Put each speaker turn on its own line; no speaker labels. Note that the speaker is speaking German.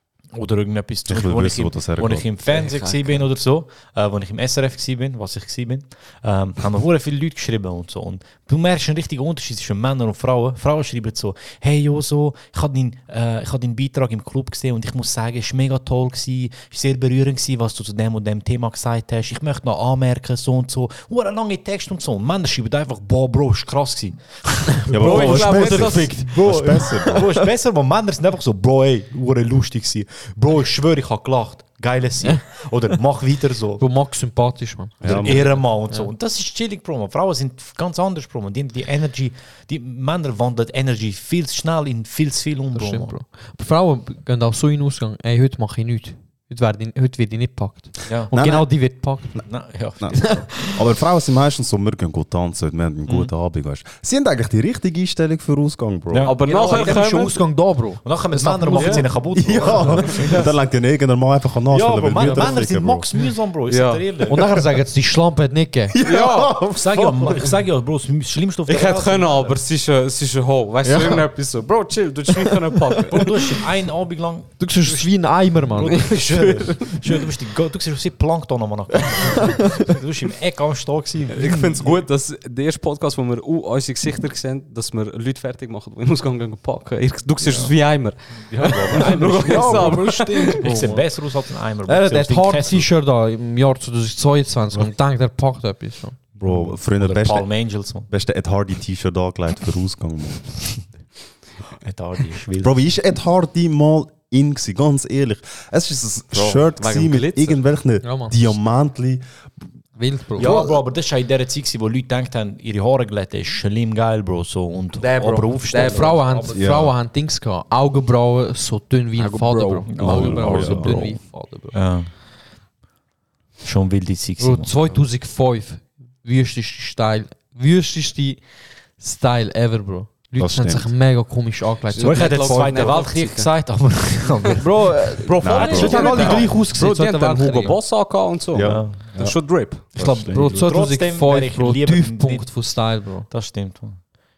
oder irgendetwas,
Ich will
wo,
wissen,
ich
wo
im,
das
wo
herkommt.
ich im Fernsehen gsi bin oder so, äh, wo ich im SRF gsi bin, was ich gsi bin, ähm, haben mir hure viele Leute geschrieben und so. Und du merkst einen richtigen Unterschied zwischen Männern und Frauen. Frauen schreiben so, hey Joso, ich habe deinen äh, ich hab deinen Beitrag im Club gesehen und ich muss sagen, es war mega toll, gsi, es war sehr berührend, gsi, was du zu dem und dem Thema gesagt hast. Ich möchte noch anmerken, so und so. Hure lange Texte und so. Und Männer schreiben einfach, boah, Bro, ist krass gsi.
Ja, aber
Bro,
Bro,
ich
was
glaube,
ist
das-
besser gefickt? Was ist besser?
Bro, ist besser, weil Männer sind einfach so, Bro, ey, hure lustig gewesen. Bro, ich schwöre, ich hab gelacht. Geiles Sieg. Oder mach weiter so.
Du magst sympathisch, Mann.
Oder
Ja, Mann.
Ehrenmann und so. Und das ist chillig, Bro. Mann. Frauen sind ganz anders, Bro. Mann. Die, die Energy, die Männer wandeln Energy viel zu schnell in viel zu viel um,
Das
Bro.
stimmt,
Mann.
Bro. Aber Frauen gehen auch so in den Ausgang, ey, heute mache ich nichts. Heute, werd ich, heute wird ich nicht gepackt.
Ja.
Und
Nein,
genau die wird gepackt.
Nein, Nou, ja.
Nein. Aber Frauen sind meistens so, wir gehen gut tanzen, wir haben einen guten Abend, weißt du. Sie haben eigentlich die richtige Einstellung für Ausgang, Bro.
Ja.
Aber
Genau,
nachher
dann ist der
kommen...
Ausgang da, Bro.
Und dann kommen die
macht
Männer und
Musik.
machen sie ihnen kaputt. Bro.
Ja, dann lenkt ja irgendein Mann einfach an den
ja
Anstellen,
aber
weil
Männer,
Mütter
Männer
ficken,
sind
Bro.
max mühsam, Bro. Ist
Ja.
ja. ehrlich.
Und nachher sagen sie, die Schlampe hat nicht gegeben.
Ja,
ich sage ja, ich sag ja, Bro, das Schlimmste auf der
ich hätte
Welt-
können, aber es ist, äh, es ist ein Ho. Weißt du, irgendetwas so. Bro, chill, du hast mich können packen.
Bro, du hast einen Abend lang
Du siehst wie ein Eimer,
Bro,
Mann.
du bist schön. Schön, du bist die Go du siehst wie Plankton am Anfang. Du bist im Eck am Stall gewesen.
Ich finde es gut, dass der erste Podcast, wo wir uh, unsere Gesichter sehen, dass wir Leute fertig machen, die in den Ausgang gehen packen. Ich- Du siehst es wie Eimer.
Ja,
Schau jetzt an, Bro.
Ich sehe besser aus als ein Eimer. Bro.
Er hat
Ich seh aus
ein
wie
hartes
Kessel.
T-Shirt da im Jahr 2022 und denkt, er packt etwas schon.
Bro, Freunde,
Oder
beste,
Palm Angels, man.
beste Ed Hardy T-Shirt angelegt für Ausgang, Mann.
Ed Hardy ist wild.
Bro, wie ist Ed Hardy mal in gewesen? Ganz ehrlich. Es ist ein
Bro,
Shirt
wegen
gewesen
dem
mit
Glitzer.
irgendwelchen
Ja, Mann.
Diamantli.
Wild, Bro.
Ja, Bro, aber das war in der Zeit, gewesen, wo Leute gedacht haben, ihre Haare glätten ist schlimm geil, Bro. So, und
Der, Bro.
aber
Ne,
aufstehen.
Der,
Bro.
Frauen haben,
Ja.
Frauen haben Dings gehabt. Augenbrauen so dünn wie ein Faden, Bro.
Augenbrauen.
Augenbrauen so
Augenbrauen.
dünn wie ein Faden, Bro.
Ja. Schon wilde Zeit.
Bro,
gewesen, Mann.
2005. Wüsteste Style. Wüsteste Style ever, Bro.
Das
Leute haben sich
stimmt.
mega komisch angelegt.
Bro, ich hätte den
glaub,
Zweiten
nein,
Weltkrieg
Zeit.
gesagt, aber.
Bro, Bro,
vorne ist
Bro.
Bro.
Die haben alle gleich ausgesehen.
Bro, die haben
Zweiter
dann Hugo
Weltkrieg.
Boss angehabt und so.
Ja.
Das ist schon Drip.
Ich glaube, Bro,
Trotzdem wär ich
2005, Bro,
lieber
Tiefpunkt
nicht-
von Style, Bro.
Das stimmt, man.